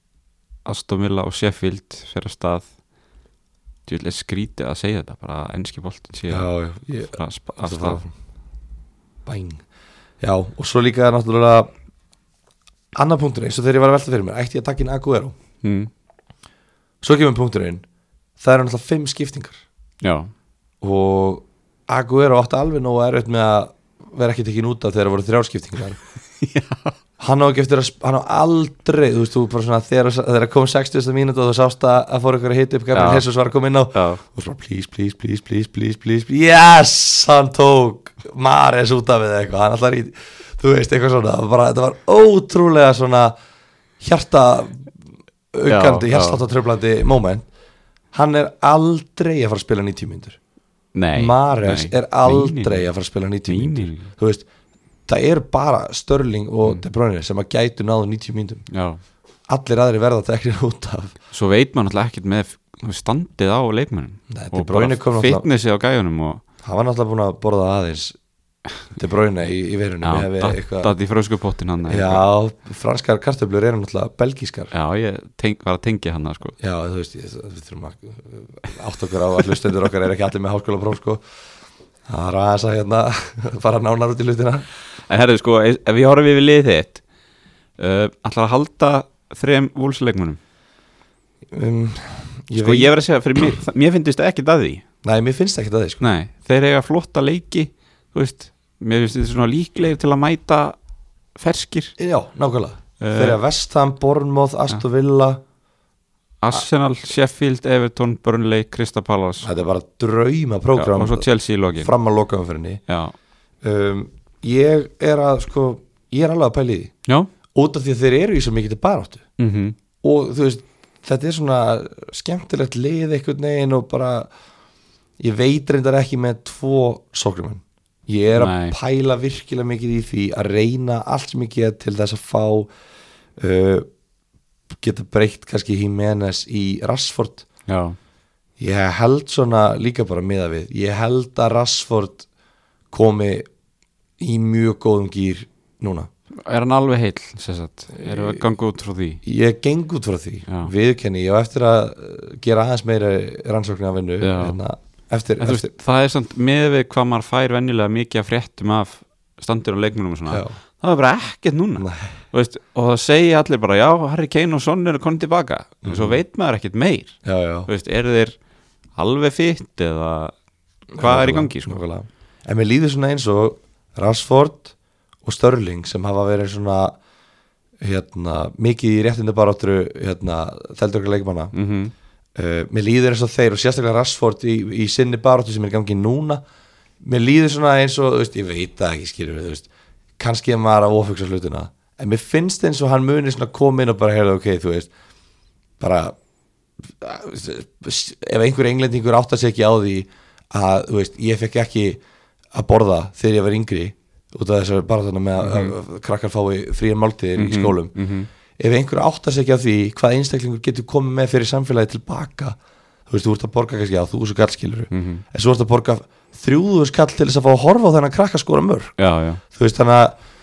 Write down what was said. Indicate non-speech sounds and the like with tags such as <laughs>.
Aston Villa og Sheffield fer að stað djúlega skrítið að segja þetta bara að enski boltin sé já, að já. Ég, fara að spa- af Alltaf stað það Bæn Já, og svo líka er náttúrulega annar punkturinn, eins og þegar ég var að velta fyrir mér ætti ég að taka inn Aguero mm, Svo kemur punkturinn, það eru náttúrulega fimm skiptingar já, og Aguero átti alveg nógu erfitt með að vera ekki tekin út af þegar það voru þrjár skiptingar Hann á ekki eftir að sp- hann á aldrei, þú veist, þú bara svona þegar, þegar kom 60. mínútu og þú sást að, að fór ykkur að hita upp Gabriel Já. Jesus var að koma inn á já, og svo bara please, please, please, please, please, please, please. yes, hann tók Mares út af við eitthvað hann alltaf í, þú veist, eitthvað svona Það var bara, þetta var ótrúlega svona hjarta aukandi, Já, já. hjartsláttatröflandi moment hann er aldrei að fara að spila 90 myndur Nei Mares nei, er aldrei að fara að spila 90 Nei, myndur nei, nei. þú veist, það eru bara Störling og Mm. De Bruyne sem að gætu náðu 90 myndum nei. Já allir aðri verða þetta ekki út af svo veit maður náttúrulega ekkert með þú veist, standið á leikmennum Nei, De og Bruyne bara kom náttúrulega- fitnessi á gæjunum og hann var náttúrulega búin að borða aðeins De Bruyne í, í verunum já, datt í fröskupottin hann eða eitthvað. Já, franskar kartöflur eru náttúrulega belgískar já, ég teng, var að tengja hann sko. Já, þú veist, ég, við þurfum að átt okkur á að hlustendur okkar er ekki allir með háskóla próf sko Það er aðeins að hérna <laughs> fara nánar út í hlutina en herðu sko, ef ef ég horfum yfir liðið þitt uh, ætlar að halda þrem vúlsleikmennum um, ég sko veit, ég verð að segja, fyrir mér, það- mér finnst þetta ekkert að því Nei, mér finnst ekki það því sko nei, þeir eiga flotta leiki þú veist, mér finnst þetta svona líklegir til að mæta ferskir Já, nákvæmlega Eh. Þegar Vestham, Bournemouth, Aston Villa Arsenal, Sheffield, Everton, Burnley, Crystal Palace Þetta er bara drauma já, og prógram svo Chelsea í lokin fram að lokaðum fyrir henni já, um, Ég er að sko, ég er alveg að pæli því já Út af því að þeir eru í svo mikið til baráttu mm og þú veist þetta er svona skemmtilegt lið einhvern veginn og bara ég veit reyndar ekki með tvo sóknumenn, ég er Nei. að pæla virkilega mikið í því að reyna allt sem ég get til þess að fá uh, geta breytt kannski Jiménez í Rassford já ég held svona líka bara miða við ég held að Rassford komi í mjög góðum gýr núna Er hann alveg heill, sérsagt? Erum við að ganga út frá því? ég geng út frá því Já. viðkenni, ég á eftir að uh, gera aðeins meira rannsóknir af vinnu hérna, Já. eftir, En, þú eftir veist, það er samt með við hvað maður fær venjulega mikið að fréttum af standur á leikmunum og svona Já. það er bara ekkert núna Nei. Þú veist, og það segja allir bara já, Harry Kane og Son eru konið tilbaka en svo veit maður ekkert meir já, <laughs> Mhm. já, Þú veist, eru þeir alveg fytt eða hvað er í gangi sko? Nákvæmlega. en mér líður svona eins og Rashford og Störling sem hafa verið svona hérna, mikið í réttindu barátturu hérna, þeldur okkar leikmanna mm uh, mér líður eins og þeir og sérstaklega Rashford í, í sinni baráttu sem er í gangi núna mér líður svona eins og þú veist, ég veit það ekki skilur við veist, kannski er maður að ofugsa hlutina en mér finnst eins og hann munir svona koma inn og bara heyrðu ok, þú veist bara ef einhver englendingur áttar sig ekki á því að þú veist, ég fekk ekki að borða þegar ég var yngri út af þess að bara þarna með að að krakkar fái fríar máltíðir í skólum ef einhver áttar sig ekki á því hvað einstaklingur getur komið með fyrir samfélagi tilbaka þú veist, þú ert að borga kannski á þú svo skilur en svo ert að borga þrjúðu skall til þess að fá að horfa á þennan krakka skora mörg Já, já, þú veist þannig að